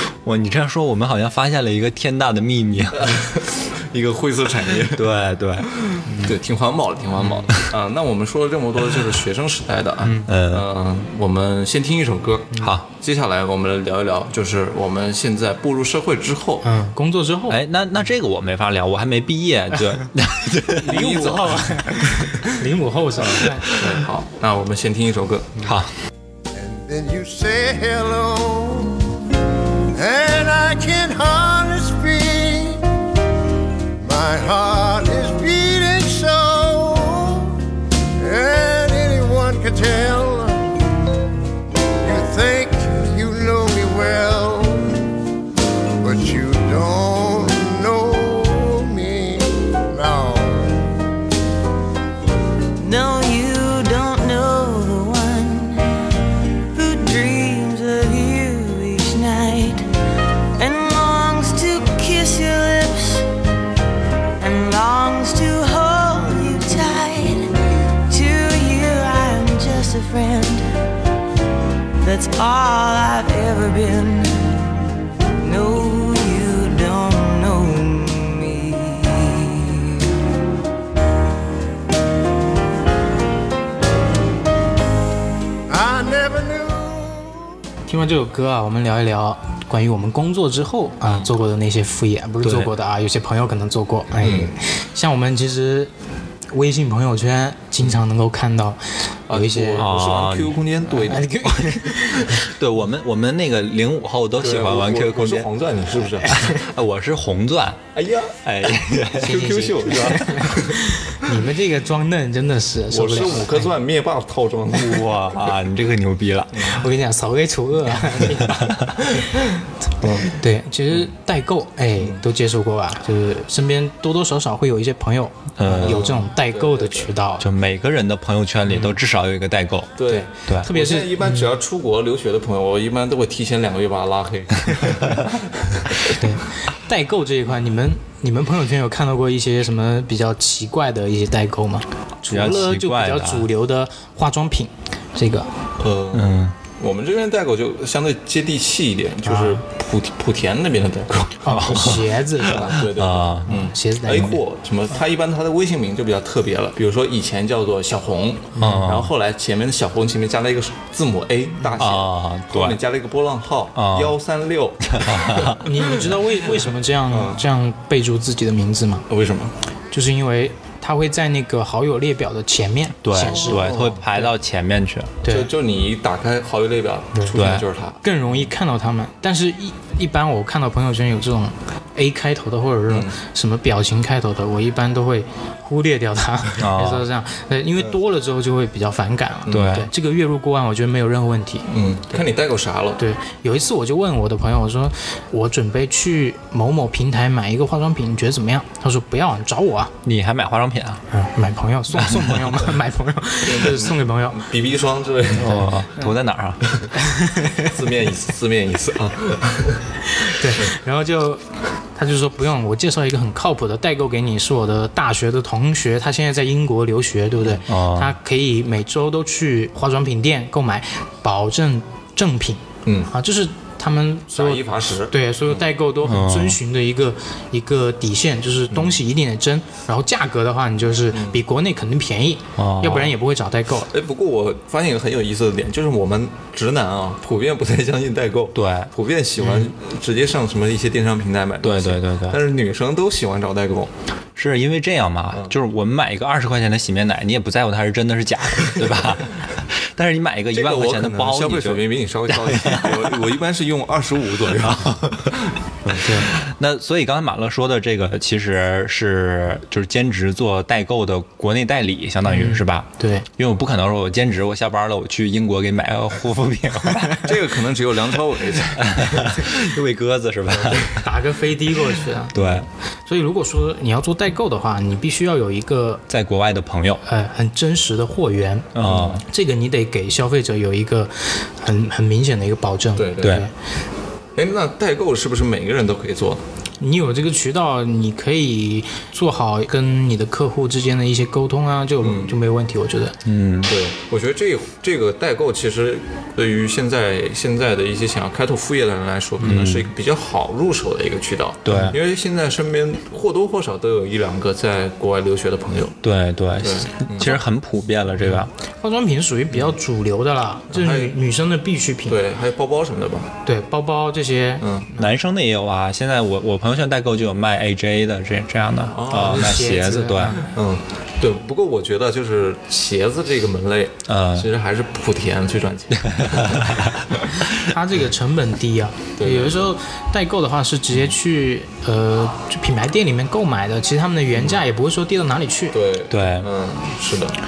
我你这样说，我们好像发现了一个天大的 秘密。 一个灰色产业，对对，嗯对，挺环保的，挺环保的。啊、那我们说了这么多，就是学生时代的啊。嗯、我们先听一首歌。好，接下来我们来聊一聊，就是我们现在步入社会之后，嗯，工作之后，哎，那那这个我没法聊，我还没毕业， 就零 五后，零五 后是吧？对，好，那我们先听一首歌。好， Then you say hello, and I can hardly speak. My heart is beating so, and anyone can tell. You think you know me well, but you don't know me now. No, you don't know the one who dreams of you each night and longs to kiss your lips and longs to hold you tight. To you, I'm just a friend. That's all I've ever been. No, you don't know me. I never knew. 听完这首歌啊，我们聊一聊关于我们工作之后嗯啊做过的那些副业，不是对做过的啊，有些朋友可能做过。哎，嗯像我们其实微信朋友圈经常能够看到有一些。啊哦 我我是玩 QQ 空间多一哎点。你 对我们我们那个零五后都喜欢玩对我 QQ 空我是 间，黄钻，你是不是？哎我是红钻， 哎呀哎。 ，QQ 秀是吧？你们这个装嫩真的是受我不是了。哎五颗钻灭霸套装的，哇啊，你这个牛逼了！嗯 我跟你讲，扫黑除 恶啊。对，其实代购，哎，都接触过吧？就是身边多多少少会有一些朋友，嗯有这种代购的渠道。就每个人的朋友圈里都至少有一个代购。对。对特别我现在是一般只要出国留学的朋友，我一般都会提前两个月把他拉黑。对代购这一块，你们你们朋友圈有看到过一些什么比较奇怪的一些代购吗？除较了奇就比怪的较啊主流的化妆品，这个呃，嗯，我们这边代购就相对接地气一点，就是啊莆莆田那边的代购。 哦，鞋子是吧？对对啊，嗯，鞋子代，A 购。货什么，它一般它的微信名就比较特别了，比如说以前叫做小红，嗯然后后来前面的小红前面加了一个字母 A 大写，啊对后面加了一个波浪号啊幺三六， 你你知道为为什么这样嗯这样备注自己的名字吗？为什么？就是因为它会在那个好友列表的前面对显示，对，会排到前面去。就对，就你一打开好友列表出现的就是它。更容易看到他们。但是一，一般我看到朋友圈有这种 A 开头的，或者嗯是什么表情开头的，我一般都会忽略掉它。 哦就是这样，呃，因为多了之后就会比较反感了。对对，这个月入过万，我觉得没有任何问题。嗯，看你代购啥了。对，有一次我就问我的朋友，我说我准备去某某平台买一个化妆品，你觉得怎么样？他说不要，你找我啊。你还买化妆品啊？嗯，买朋友送送朋友嘛， 买朋友就是送 给朋友。 BB 霜之类的， 哦，涂在哪儿啊？字面意思，字面意思啊。对，然后就他就说不用，我介绍一个很靠谱的代购给你，是我的大学的同学，他现在在英国留学，对不对？哦他可以每周都去化妆品店购买，保证正品。嗯啊，就是他们打所一有。罚十。对，所有代购都很遵循的一个、一个底线，就是东西一定得真，然后价格的话，你就是比国内肯定便宜，哦要不然也不会找代购。哎，不过我发现一个很有意思的点，就是我们直男啊，普遍不太相信代购，对普遍喜欢直接上什么一些电商平台买东西。对对对对但是女生都喜欢找代购，是因为这样嘛？嗯就是我们买一个二十块钱的洗面奶，你也不在乎它是真的是假的，对吧？但是你买一个一这个万块我钱可的能包，消费你就水平比你稍微高一点。我我一般是用二十五左右。那所以刚才马乐说的这个，其实是就是兼职做代购的国内代理，相当于、是吧？对，因为我不可能说我兼职，我下班了我去英国给买个护肤品， 这个可能只有梁朝伟才又喂鸽子是吧？打个飞的过去啊。 对， 所以如果说你要做代购的话，你必须要有一个在国外的朋友呃很真实的货源啊这个你得给消费者有一个很很明显的一个保证。对对哎，那代购是不是每个人都可以做？你有这个渠道，你可以做好跟你的客户之间的一些沟通啊，就、嗯就没有问题，我觉得。对，我觉得这这个代购其实对于现在现在的一些想要开拓副业的人来说，可能是一个比较好入手的一个渠道。嗯对因为现在身边或多或少都有一两个在国外留学的朋友。对对，其实很普遍了这个。化妆品属于比较主流的啦，这嗯还是有女女生的必需品。对，还有包包什么的吧，对包包这些，嗯男生的也有啊，现在我我朋友圈代购就有卖 AJ 的这这样的啊、卖鞋鞋子子对，啊嗯，对。不过我觉得就是鞋子这个门类，嗯其实还是莆田最赚 钱。它这个成本低啊。对有的时候代购的话是直接去呃就品牌店里面购买的，其实他们的原价也不会说低到哪里去。对对嗯，是的，